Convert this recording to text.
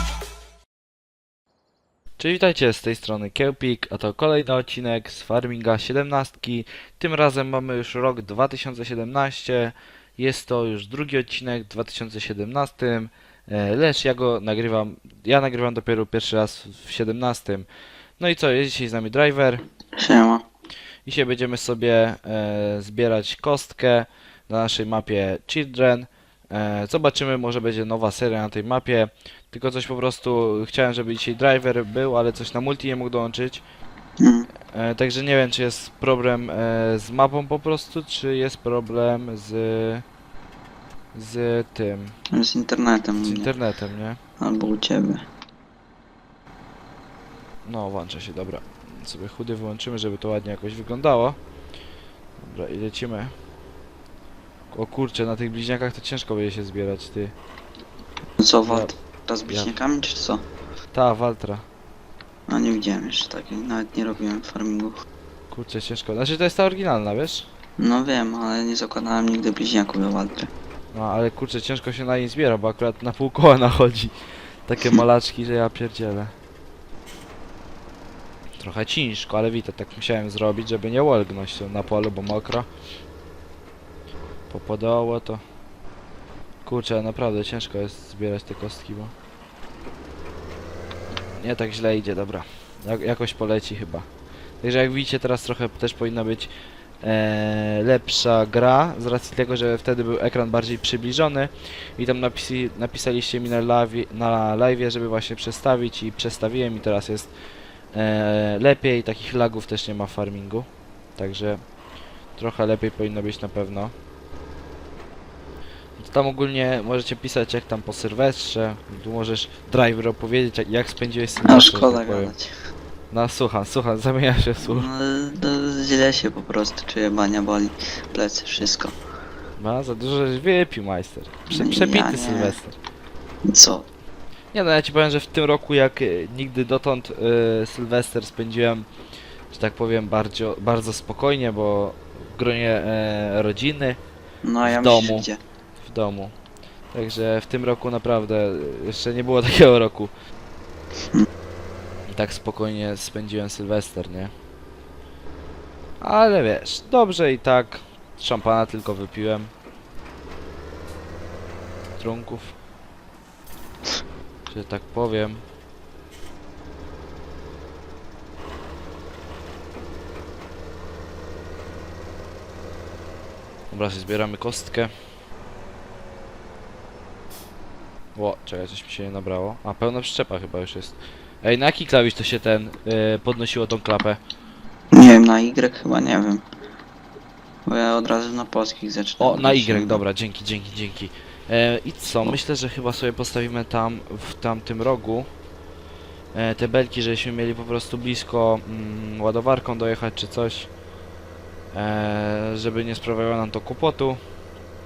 Cześć, witajcie z tej strony Kełpik, a to kolejny odcinek z Farminga 17. Tym razem mamy już rok 2017. Jest to już drugi odcinek w 2017. e, Lecz ja go nagrywam, ja nagrywam dopiero pierwszy raz w 17. No i co, jest dzisiaj z nami driver. Siema. Dzisiaj będziemy sobie e, zbierać kostkę na naszej mapie Children. E, zobaczymy, może będzie nowa seria na tej mapie. Tylko coś po prostu chciałem, żeby dzisiaj driver był, ale coś na multi nie mógł dołączyć. E, także nie wiem, czy jest problem e, z mapą po prostu, czy jest problem z z tym, Z internetem z internetem, nie? Albo u ciebie. No, włącza się, dobra. Sobie chudy wyłączymy, żeby to ładnie jakoś wyglądało. Dobra, i lecimy. O kurczę, na tych bliźniakach to ciężko będzie się zbierać, ty. No Co, Ja- walta z bliźniakami czy co? Ta, Waltra. A nie widziałem jeszcze takiej, nawet nie robiłem farmingu. Kurczę, ciężko. Znaczy, to jest ta oryginalna, wiesz? No wiem, ale nie zakładałem nigdy bliźniaków do waltry. No, ale kurczę, ciężko się na niej zbiera, bo akurat na pół koła nachodzi. Takie malaczki, że ja pierdzielę. Trochę ciężko, ale widzę, tak musiałem zrobić, żeby nie łolgnąć tu na polu, bo mokro. Popadało to. Kurczę, naprawdę ciężko jest zbierać te kostki, bo... Nie tak źle idzie, dobra. Jak, jakoś poleci chyba. Także jak widzicie, teraz trochę też powinna być e, lepsza gra, z racji tego, że wtedy był ekran bardziej przybliżony i tam napisi, napisaliście mi na live, na live, żeby właśnie przestawić i przestawiłem i teraz jest e, lepiej, takich lagów też nie ma w farmingu, także trochę lepiej powinno być na pewno. Tam ogólnie możecie pisać jak tam po sylwestrze, tu możesz driver opowiedzieć jak, jak spędziłeś A sylwester, że szkoda tak gadać. No słucham, słucham, zamienia się w słuch. No, to źle się po prostu czuję, bania boli, plecy, wszystko. No, za dużo żeś wypił, majster. Prze Ja przepity nie. Sylwester. Co? Nie no, ja ci powiem, że w tym roku jak y, nigdy dotąd y, Sylwester spędziłem, że tak powiem, bardzo, bardzo spokojnie, bo w gronie e, rodziny, No ja W myślę, domu. gdzie? Domu. Także w tym roku naprawdę jeszcze nie było takiego roku. I tak spokojnie spędziłem Sylwester, nie? Ale wiesz, dobrze i tak. Szampana tylko wypiłem. Trunków. Że tak powiem. Dobra, zbieramy kostkę. Ło, czekaj, coś mi się nie nabrało. A, pełna przyczepa chyba już jest. Ej, na jaki klawisz to się ten y, podnosiło tą klapę? Nie wiem, na Y chyba, nie wiem. Bo ja od razu na polskich zaczynam. O, na Y, dobra, dzięki, dzięki, dzięki. E, I co, myślę, że chyba sobie postawimy tam, w tamtym rogu e, te belki, żebyśmy mieli po prostu blisko mm, ładowarką dojechać czy coś. E, żeby nie sprawiało nam to kłopotu.